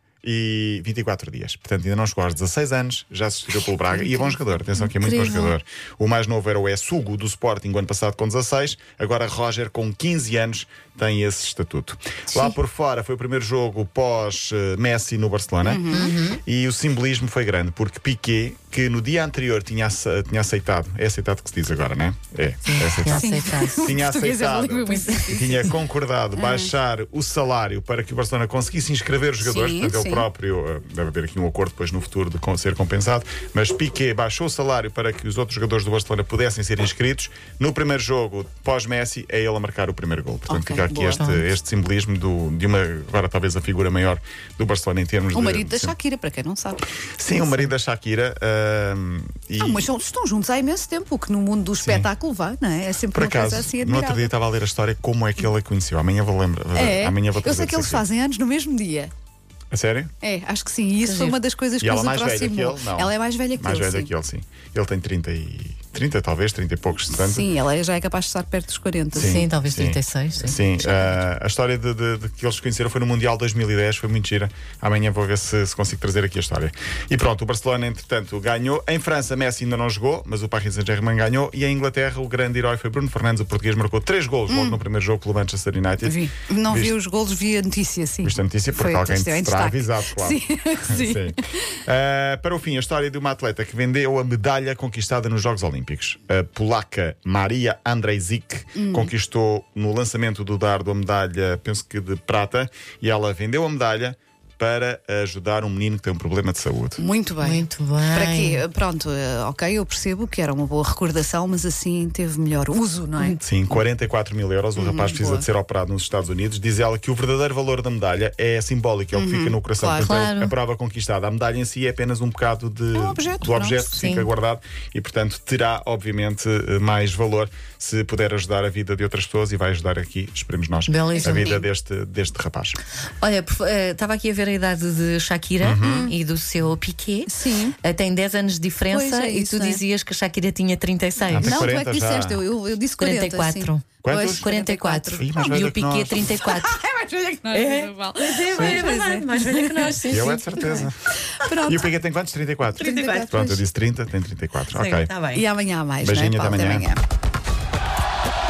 e 24 dias. Portanto, ainda não chegou aos 16 anos, já se estreou pelo Braga e é bom jogador. Atenção que é muito bom Incrível. jogador. O mais novo era o Essugo do Sporting o ano passado com 16, agora Roger com 15 anos tem esse estatuto. Lá por fora foi o primeiro jogo pós eh, Messi no Barcelona Uhum. e o simbolismo foi grande porque Piqué, que no dia anterior tinha, ace- tinha aceitado, é aceitado que se diz agora, não é? É, é aceitado tinha Português é uma aceitado, língua muito Ah. tinha concordado baixar o salário para que o Barcelona conseguisse inscrever os jogadores, Sim, portanto sim. ele próprio eh, deve haver aqui um acordo depois no futuro de con- ser compensado, mas Piqué baixou o salário para que os outros jogadores do Barcelona pudessem ser inscritos. No primeiro jogo, pós-Messi, é ele a marcar o primeiro gol. Portanto, Ok, fica aqui boa. este, este simbolismo do- de uma, agora talvez a figura maior do Barcelona em termos O de. marido da sim. Shakira, para quem não sabe. Sim, o marido da Shakira. ahm, e- Ah, mas são- estão juntos há imenso tempo, que no mundo do espetáculo vá, não é? É sempre Por uma acaso, coisa assim no outro admirável. dia estava a ler a história como é que ele a conheceu. Amanhã vou lembrar. É, Amanhã vou eu trazer sei que eles isso aqui. fazem anos no mesmo dia. A sério? É, acho que sim. E isso foi uma das coisas E que ela os mais velha que aproximou. ele? Não. Ela é mais velha que mais ele. velha sim. que ele, sim. Ele tem 30 e... 30, talvez, 30 e poucos, portanto. Sim, ela já é capaz de estar perto dos 40. Sim, talvez 36, sim. ah, a história de, de- de que eles se conheceram foi no Mundial 2010, foi muito gira. Amanhã vou ver se, se consigo trazer aqui a história. E pronto, o Barcelona, entretanto, ganhou. Em França, Messi ainda não jogou, mas o Paris Saint-Germain ganhou. E em Inglaterra, o grande herói foi Bruno Fernandes, o português, marcou 3 gols logo no primeiro jogo pelo Manchester United. Vi. Hum. Não vi Viste? os golos, vi a notícia, sim. Viste a notícia porque Foi, alguém te esteve em terá destaque. avisado, claro. Sim, sim. Sim. Ah, para o fim, a história de uma atleta que vendeu a medalha conquistada nos Jogos Olímpicos. A polaca Maria Andrzejczyk Hum. conquistou no lançamento do dardo a medalha, penso que de prata, e ela vendeu a medalha para ajudar um menino que tem um problema de saúde. Muito bem. Muito bem. Para quê? Pronto, eh, ok, eu percebo que era uma boa recordação, mas assim teve melhor uso, não é? Sim, 44 mil euros. O rapaz precisa boa. de ser operado nos Estados Unidos. Diz ela que o verdadeiro valor da medalha é simbólico, é o que fica no coração. claro. Portanto, é o- Claro. a prova conquistada. A medalha em si é apenas um bocado de, É um objeto, do não? objeto que Sim. fica guardado e, portanto, terá, obviamente, eh, mais valor se puder ajudar a vida de outras pessoas e vai ajudar aqui, esperemos nós, a Belíssimo. vida deste, deste rapaz. Olha, por fa- eh, estava aqui a ver a idade de Shakira Uhum. e do seu Piqué. Uhum. Sim. Eh, Tem 10 anos de diferença Pois é isso, e tu é. dizias que a Shakira tinha 36. Ah, tem Não, tu é 40 que já. disseste, eu, eu, eu disse 40. 44. sim. Quantos? Pois, 44. Ih, mais e velha o é que nós. Piqué 34. É mais velha que nós, É? não vale. é verdade, mais velha que nós. Sim, E eu é de certeza. Pronto. E o Piquet tem quantos? 34? 34. Pronto, eu disse 30, tem 34. Sim, ok. tá bem. E amanhã há mais, é? Beijinho, né? até Paulo? amanhã.